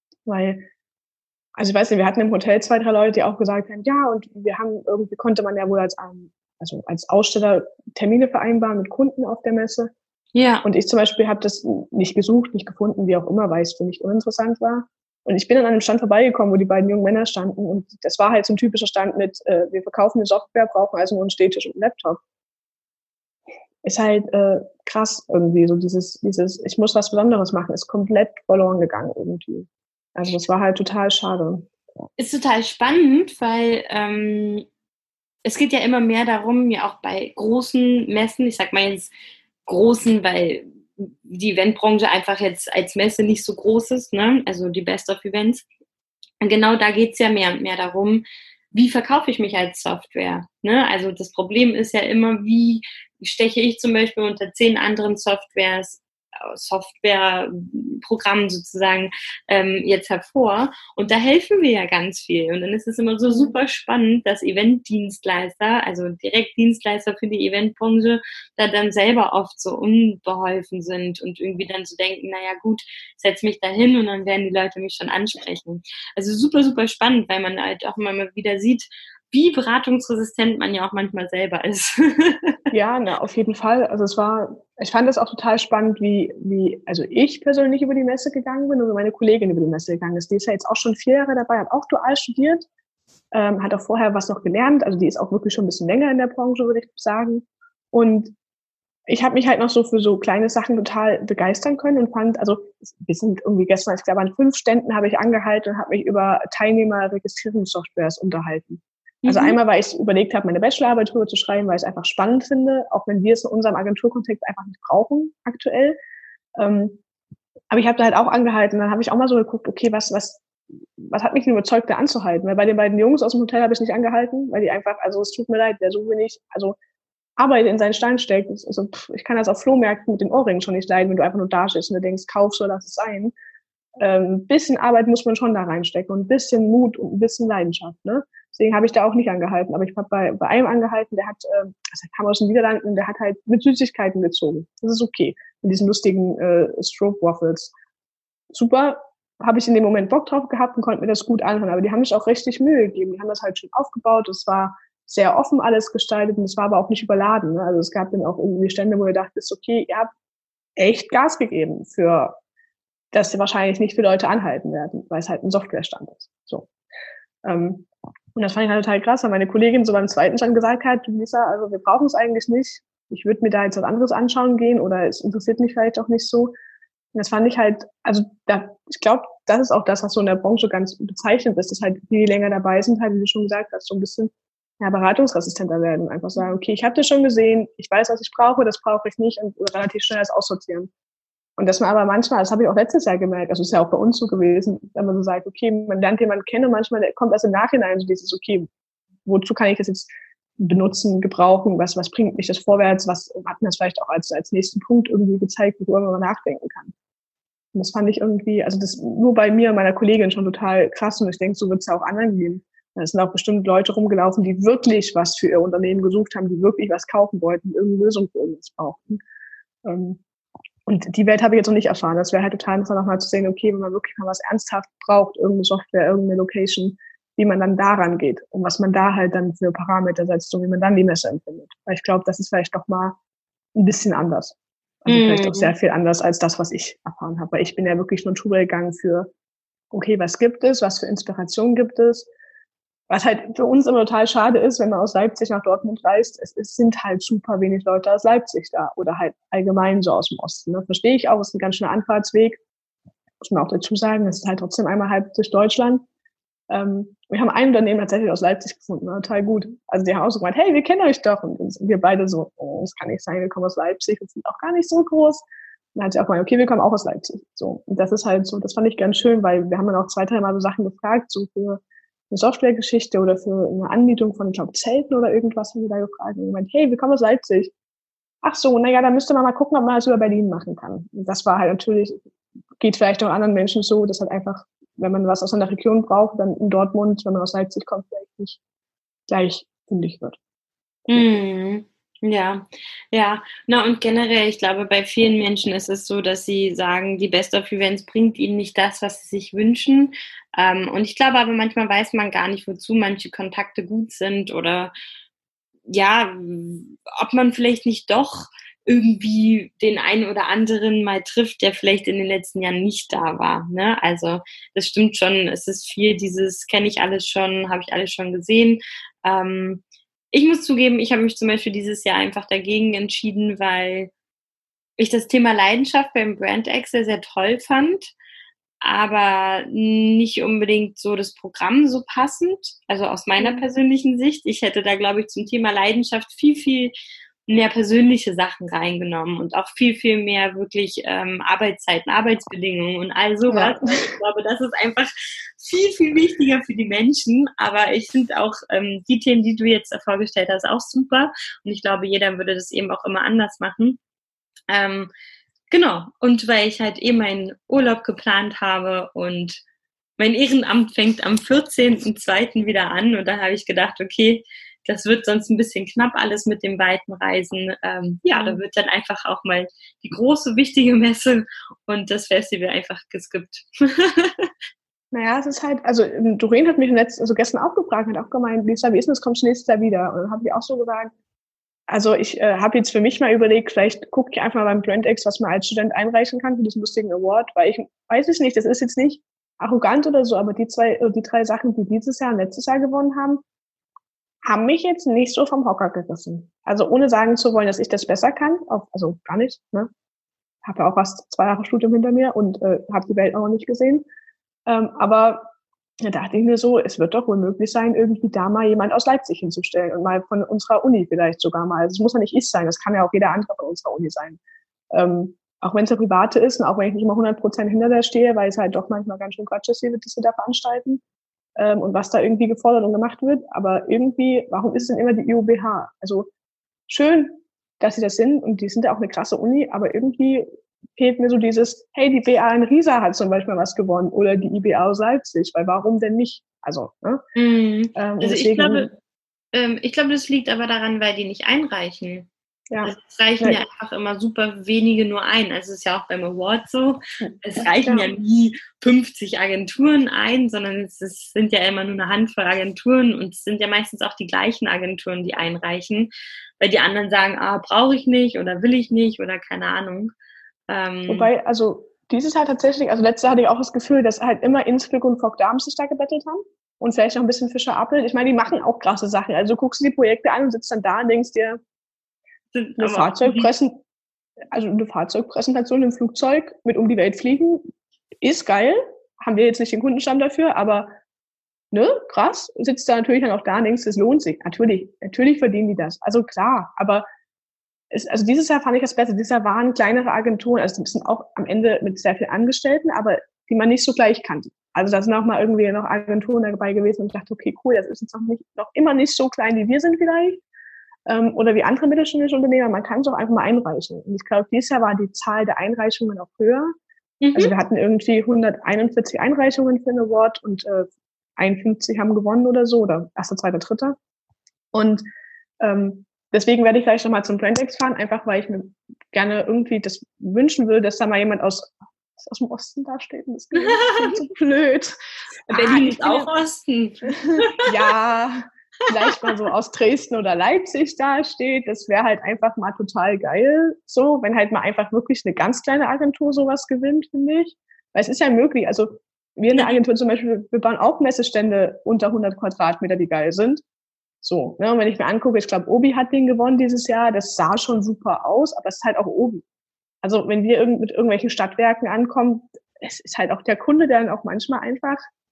weil, also ich weiß nicht, wir hatten im Hotel zwei, drei Leute, die auch gesagt haben, ja, und wir haben irgendwie konnte man ja wohl als, also als Aussteller Termine vereinbaren mit Kunden auf der Messe. Ja. Und ich zum Beispiel habe das nicht gesucht, nicht gefunden, wie auch immer, weil es für mich uninteressant war. Und ich bin an einem Stand vorbeigekommen, wo die beiden jungen Männer standen. Und das war halt so ein typischer Stand mit, äh, wir verkaufen eine Software, brauchen also nur einen Stehtisch und einen Laptop. Ist halt äh, krass irgendwie, so dieses, dieses, ich muss was Besonderes machen, ist komplett verloren gegangen irgendwie. Also das war halt total schade. Ist total spannend, weil ähm, es geht ja immer mehr darum, ja auch bei großen Messen, ich sag mal jetzt großen, weil die Eventbranche einfach jetzt als Messe nicht so groß ist, ne? also die Best of Events. Und genau da geht es ja mehr und mehr darum, wie verkaufe ich mich als Software? Ne? Also das Problem ist ja immer, wie steche ich zum Beispiel unter zehn anderen Softwares Softwareprogramm sozusagen ähm, jetzt hervor. Und da helfen wir ja ganz viel. Und dann ist es immer so super spannend, dass Eventdienstleister, also Direktdienstleister für die Eventbranche, da dann selber oft so unbeholfen sind und irgendwie dann so denken, naja gut, setz mich da hin und dann werden die Leute mich schon ansprechen. Also super, super spannend, weil man halt auch immer wieder sieht, wie beratungsresistent man ja auch manchmal selber ist. ja, na, auf jeden Fall. Also es war, ich fand es auch total spannend, wie, wie, also ich persönlich über die Messe gegangen bin und meine Kollegin über die Messe gegangen ist. Die ist ja jetzt auch schon vier Jahre dabei, hat auch dual studiert, ähm, hat auch vorher was noch gelernt. Also die ist auch wirklich schon ein bisschen länger in der Branche, würde ich sagen. Und ich habe mich halt noch so für so kleine Sachen total begeistern können und fand, also wir sind irgendwie gestern, ich glaube an fünf Ständen habe ich angehalten und habe mich über Teilnehmerregistrierungssoftwares unterhalten. Also mhm. einmal, weil ich überlegt habe, meine Bachelorarbeit drüber zu schreiben, weil ich es einfach spannend finde, auch wenn wir es in unserem Agenturkontext einfach nicht brauchen aktuell. Ähm, aber ich habe da halt auch angehalten. Dann habe ich auch mal so geguckt, okay, was, was, was hat mich denn überzeugt, da anzuhalten? Weil bei den beiden Jungs aus dem Hotel habe ich nicht angehalten, weil die einfach, also es tut mir leid, der so wenig, also Arbeit in seinen Stein steckt. Also pff, ich kann das auf Flohmärkten mit den Ohrringen schon nicht leiden, wenn du einfach nur da stehst und du denkst, kauf so, lass es sein. Ähm, bisschen Arbeit muss man schon da reinstecken und ein bisschen Mut und ein bisschen Leidenschaft. Ne? Deswegen habe ich da auch nicht angehalten. Aber ich habe bei, bei einem angehalten, der hat, äh, also kam aus den Niederlanden, der hat halt mit Süßigkeiten gezogen. Das ist okay. Mit diesen lustigen äh, Stroke Waffles. Super, habe ich in dem Moment Bock drauf gehabt und konnte mir das gut anhören. Aber die haben sich auch richtig Mühe gegeben. Die haben das halt schon aufgebaut. Es war sehr offen alles gestaltet und es war aber auch nicht überladen. Ne? Also es gab dann auch irgendwie Stände, wo ihr dachtet, okay, ihr habt echt Gas gegeben für, dass sie wahrscheinlich nicht viele Leute anhalten werden, weil es halt ein Softwarestand ist. So. Ähm, und das fand ich halt total krass, weil meine Kollegin so beim zweiten Stand gesagt hat, Lisa, also wir brauchen es eigentlich nicht. Ich würde mir da jetzt was anderes anschauen gehen oder es interessiert mich vielleicht auch nicht so. Und das fand ich halt, also da, ich glaube, das ist auch das, was so in der Branche ganz bezeichnend ist, dass halt die länger dabei sind, halt, wie du schon gesagt hast, so ein bisschen ja, beratungsresistenter werden. Einfach sagen, okay, ich habe das schon gesehen, ich weiß, was ich brauche, das brauche ich nicht und relativ schnell das aussortieren. Und dass man aber manchmal, das habe ich auch letztes Jahr gemerkt, also ist ja auch bei uns so gewesen, wenn man so sagt, okay, man lernt jemanden kennen und manchmal kommt erst im Nachhinein so dieses, okay, wozu kann ich das jetzt benutzen, gebrauchen, was, was bringt mich das vorwärts, was hat mir das vielleicht auch als, als nächsten Punkt irgendwie gezeigt, worüber man nachdenken kann. Und das fand ich irgendwie, also das nur bei mir und meiner Kollegin schon total krass und ich denke, so wird es ja auch anderen gehen. Es sind auch bestimmt Leute rumgelaufen, die wirklich was für ihr Unternehmen gesucht haben, die wirklich was kaufen wollten, irgendeine Lösung für irgendwas brauchten. Ähm, und die Welt habe ich jetzt noch nicht erfahren. Das wäre halt total interessant, nochmal zu sehen, okay, wenn man wirklich mal was ernsthaft braucht, irgendeine Software, irgendeine Location, wie man dann daran geht und was man da halt dann für Parameter setzt und wie man dann die Messe empfindet. Weil ich glaube, das ist vielleicht doch mal ein bisschen anders. Also mhm. vielleicht auch sehr viel anders als das, was ich erfahren habe. Weil ich bin ja wirklich nur Schule gegangen für, okay, was gibt es, was für Inspiration gibt es, was halt für uns immer total schade ist, wenn man aus Leipzig nach Dortmund reist, es, es sind halt super wenig Leute aus Leipzig da oder halt allgemein so aus dem Osten. Ne? Verstehe ich auch, es ist ein ganz schöner Anfahrtsweg. Muss man auch dazu sagen, es ist halt trotzdem einmal halb durch Deutschland. Ähm, wir haben ein Unternehmen tatsächlich aus Leipzig gefunden, war total gut. Also die haben auch so gemeint, hey, wir kennen euch doch. Und wir beide so, oh, das kann nicht sein, wir kommen aus Leipzig, wir sind auch gar nicht so groß. dann hat sie auch gemeint, okay, wir kommen auch aus Leipzig. So. Und das ist halt so, das fand ich ganz schön, weil wir haben dann auch zwei, drei Mal so Sachen gefragt, so für eine Softwaregeschichte oder für eine Anmietung von, ich glaube, Zelten oder irgendwas haben wir da gefragt. Und gemeint, hey, wir kommen aus Leipzig. Ach so, naja, da müsste man mal gucken, ob man das über Berlin machen kann. Und das war halt natürlich, geht vielleicht auch anderen Menschen so, dass halt einfach wenn man was aus einer Region braucht, dann in Dortmund, wenn man aus Leipzig kommt, vielleicht nicht gleich fündig wird. Mhm. Ja, ja. Na und generell, ich glaube, bei vielen Menschen ist es so, dass sie sagen, die Best of Events bringt ihnen nicht das, was sie sich wünschen. Ähm, und ich glaube aber manchmal weiß man gar nicht, wozu manche Kontakte gut sind oder ja, ob man vielleicht nicht doch irgendwie den einen oder anderen mal trifft, der vielleicht in den letzten Jahren nicht da war. Ne? Also das stimmt schon, es ist viel dieses, kenne ich alles schon, habe ich alles schon gesehen. Ähm, ich muss zugeben, ich habe mich zum Beispiel dieses Jahr einfach dagegen entschieden, weil ich das Thema Leidenschaft beim Brand sehr, sehr toll fand, aber nicht unbedingt so das Programm so passend, also aus meiner mhm. persönlichen Sicht. Ich hätte da, glaube ich, zum Thema Leidenschaft viel, viel mehr persönliche Sachen reingenommen und auch viel, viel mehr wirklich ähm, Arbeitszeiten, Arbeitsbedingungen und all sowas. Ja. Ich glaube, das ist einfach viel, viel wichtiger für die Menschen. Aber ich finde auch ähm, die Themen, die du jetzt vorgestellt hast, auch super. Und ich glaube, jeder würde das eben auch immer anders machen. Ähm, genau. Und weil ich halt eh meinen Urlaub geplant habe und mein Ehrenamt fängt am 14.02. wieder an und da habe ich gedacht, okay, das wird sonst ein bisschen knapp alles mit den weiten Reisen. Ähm, ja, da mhm. wird dann einfach auch mal die große, wichtige Messe und das Festival einfach geskippt. Naja, es ist halt, also ähm, Doreen hat mich letzt, also gestern auch gefragt, hat auch gemeint, Lisa, wie ist denn das, kommst du nächstes Jahr wieder? Und dann habe ich auch so gesagt, also ich äh, habe jetzt für mich mal überlegt, vielleicht gucke ich einfach mal beim BrandX, was man als Student einreichen kann für diesen lustigen Award, weil ich weiß es nicht, das ist jetzt nicht arrogant oder so, aber die zwei, äh, die drei Sachen, die dieses Jahr und letztes Jahr gewonnen haben, haben mich jetzt nicht so vom Hocker gerissen. Also ohne sagen zu wollen, dass ich das besser kann, auch, also gar nicht. Ne? Habe ja auch was zwei Jahre Studium hinter mir und äh, habe die Welt auch noch nicht gesehen. Ähm, aber da dachte ich mir so, es wird doch wohl möglich sein, irgendwie da mal jemand aus Leipzig hinzustellen und mal von unserer Uni vielleicht sogar mal. Also es muss ja nicht ich sein, das kann ja auch jeder andere von unserer Uni sein. Ähm, auch wenn es eine private ist und auch wenn ich nicht immer 100 Prozent hinter der stehe, weil es halt doch manchmal ganz schön Quatsch ist, wie wir das da veranstalten ähm, und was da irgendwie gefordert und gemacht wird. Aber irgendwie, warum ist denn immer die IUBH? Also schön, dass sie das sind und die sind ja auch eine krasse Uni, aber irgendwie fehlt mir so dieses, hey, die BA in Riesa hat zum Beispiel was gewonnen oder die IBA aus Leipzig, weil warum denn nicht? Also, ne? Mhm. Ähm, also ich glaube, ähm, ich glaube, das liegt aber daran, weil die nicht einreichen. Ja. Es reichen ja. ja. einfach immer super wenige nur ein. Also es ist ja auch beim Award so. Es reichen ja. ja nie 50 Agenturen ein, sondern es, ist, sind ja immer nur eine Handvoll Agenturen und es sind ja meistens auch die gleichen Agenturen, die einreichen, weil die anderen sagen, ah, brauche ich nicht oder will ich nicht oder keine Ahnung. Ähm, Wobei, also dieses Jahr tatsächlich, also letztes Jahr hatte ich auch das Gefühl, dass halt immer Innsbruck und Fock Darms sich da gebettelt haben und vielleicht noch ein bisschen Fischer Appel. Ich meine, die machen auch krasse Sachen. Also guckst du die Projekte an und sitzt dann da und denkst dir, eine Fahrzeugpressen, also eine Fahrzeugpräsentation im Flugzeug mit um die Welt fliegen ist geil. Haben wir jetzt nicht den Kundenstamm dafür, aber ne, krass, sitzt da natürlich dann auch da und denkst, es lohnt sich. Natürlich, natürlich verdienen die das. Also klar, aber es, also dieses Jahr fand ich das besser. Dieses Jahr waren kleinere Agenturen, also die sind auch am Ende mit sehr vielen Angestellten, aber die man nicht so gleich kannte. Also da sind auch mal irgendwie noch Agenturen dabei gewesen und ich dachte, okay, cool, das ist jetzt noch nicht, noch immer nicht so klein, wie wir sind vielleicht ähm, oder wie andere mittelständische Unternehmer, man kann es auch einfach mal einreichen. Und ich glaube, dieses Jahr war die Zahl der Einreichungen auch höher. Mhm. Also wir hatten irgendwie 141 Einreichungen für ein Award und äh, 51 haben gewonnen oder so, oder erster, zweiter, dritter. Und ähm, deswegen werde ich gleich nochmal zum Brandex fahren, einfach weil ich mir gerne irgendwie das wünschen würde, dass da mal jemand aus aus dem Osten da steht. Und das ist so blöd. Berlin ah, ist auch Osten. ja, vielleicht mal so aus Dresden oder Leipzig dasteht. Das wäre halt einfach mal total geil, so, wenn halt mal einfach wirklich eine ganz kleine Agentur sowas gewinnt, finde ich. Weil es ist ja möglich, also wir in der Agentur zum Beispiel, wir bauen auch Messestände unter 100 Quadratmeter, die geil sind. So, ne, und wenn ich mir angucke, ich glaube, Obi hat den gewonnen dieses Jahr, das sah schon super aus, aber es ist halt auch Obi. Also wenn wir mit irgendwelchen Stadtwerken ankommen, es ist halt auch der Kunde, der dann auch manchmal einfach